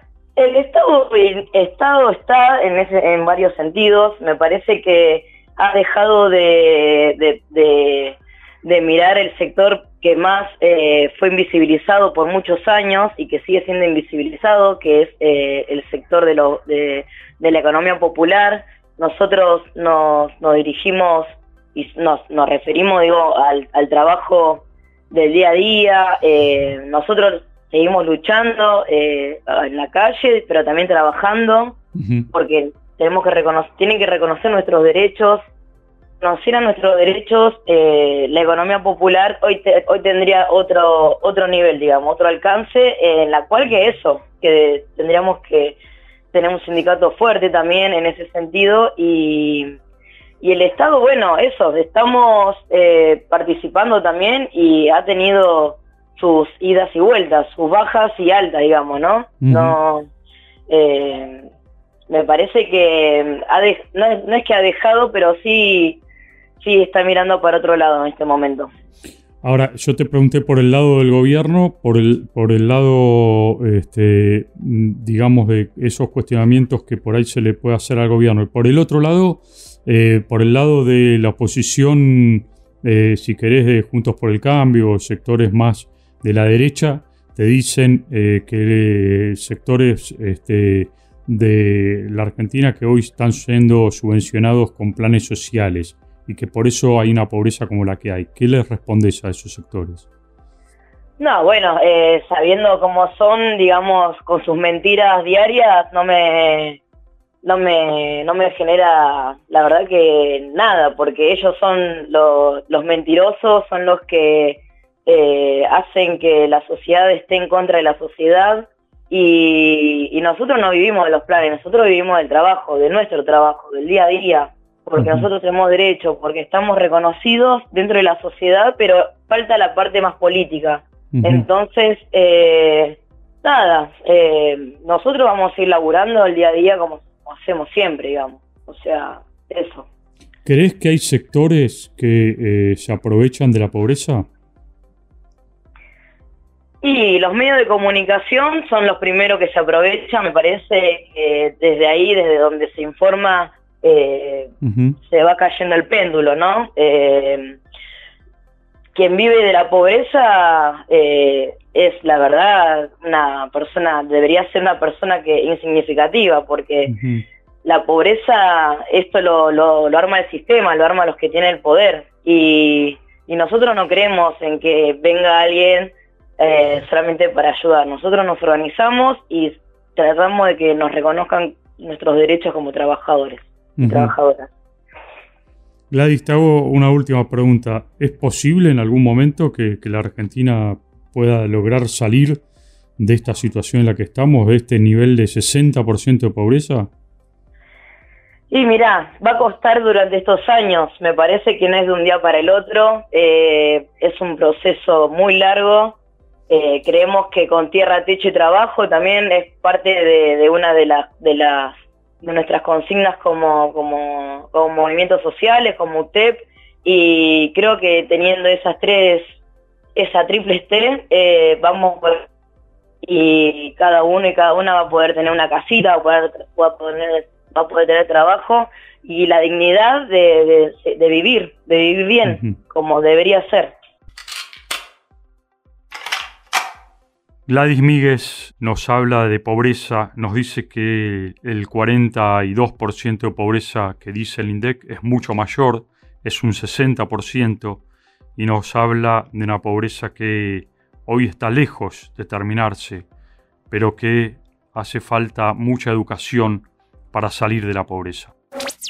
El Estado, estado está en, en varios sentidos. Me parece que ha dejado de de mirar el sector que más eh, fue invisibilizado por muchos años y que sigue siendo invisibilizado, que es eh, el sector de, lo, de, la economía popular. Nosotros nos, dirigimos y nos, nos referimos digo, al, trabajo del día a día. Eh, nosotros seguimos luchando en la calle, pero también trabajando, porque tenemos que reconocer, tienen que reconocer nuestros derechos conocieran nuestros derechos, eh, la economía popular hoy hoy tendría otro otro nivel, digamos, otro alcance, en la cual que eso, que tendríamos que tener un sindicato fuerte también en ese sentido y, y el Estado, bueno, eso, estamos eh, participando también y ha tenido sus idas y vueltas, sus bajas y altas, digamos, ¿no? No eh, me parece que no, no, es que ha dejado, pero sí sí está mirando para otro lado en este momento. Ahora, yo te pregunté por el lado del gobierno, por el, por el lado, este, digamos, de esos cuestionamientos que por ahí se le puede hacer al gobierno. Por el otro lado, eh, por el lado de la oposición, eh, si querés, de Juntos por el Cambio, sectores más de la derecha, te dicen eh, que sectores este, de la Argentina que hoy están siendo subvencionados con planes sociales y que por eso hay una pobreza como la que hay. ¿Qué les respondes a esos sectores? No, bueno, eh, sabiendo cómo son, digamos, con sus mentiras diarias, no me, no me, no me genera, la verdad que nada, porque ellos son los mentirosos, son los que eh, hacen que la sociedad esté en contra de la sociedad y, y nosotros no vivimos de los planes, nosotros vivimos del trabajo, de nuestro trabajo, del día a día porque nosotros tenemos derecho, porque estamos reconocidos dentro de la sociedad, pero falta la parte más política. Entonces, eh, nada, eh, nosotros vamos a ir laburando el día a día como, hacemos siempre, digamos. O sea, eso. ¿Crees que hay sectores que eh, se aprovechan de la pobreza? Y los medios de comunicación son los primeros que se aprovechan, me parece que desde ahí, desde donde se informa, eh, se va cayendo el péndulo, ¿no? Eh, quien vive de la pobreza eh, es, la verdad, una persona, debería ser una persona que insignificativa, porque la pobreza, esto lo, lo, lo, arma el sistema, lo arma los que tienen el poder. Y, y nosotros no creemos en que venga alguien eh, solamente para ayudar. Nosotros nos organizamos y tratamos de que nos reconozcan nuestros derechos como trabajadores y trabajadoras. Gladys, te hago una última pregunta. ¿Es posible en algún momento que, la Argentina pueda lograr salir de esta situación en la que estamos, de este nivel de 60% de pobreza? Y mira, va a costar durante estos años, me parece que no es de un día para el otro, eh, es un proceso muy largo, eh, creemos que con tierra, techo y trabajo también es parte de, una de, las de las de nuestras consignas como, como, movimientos sociales, como UTEP, y creo que teniendo esas tres, esa triple T, eh, vamos y cada uno y cada una va a poder tener una casita, va a poder, va a poder, va a poder tener trabajo y la dignidad de, de, vivir, de vivir bien, como debería ser. Gladys Míguez nos habla de pobreza, nos dice que el 42% de pobreza que dice el INDEC es mucho mayor, es un 60%, y nos habla de una pobreza que hoy está lejos de terminarse, pero que hace falta mucha educación para salir de la pobreza.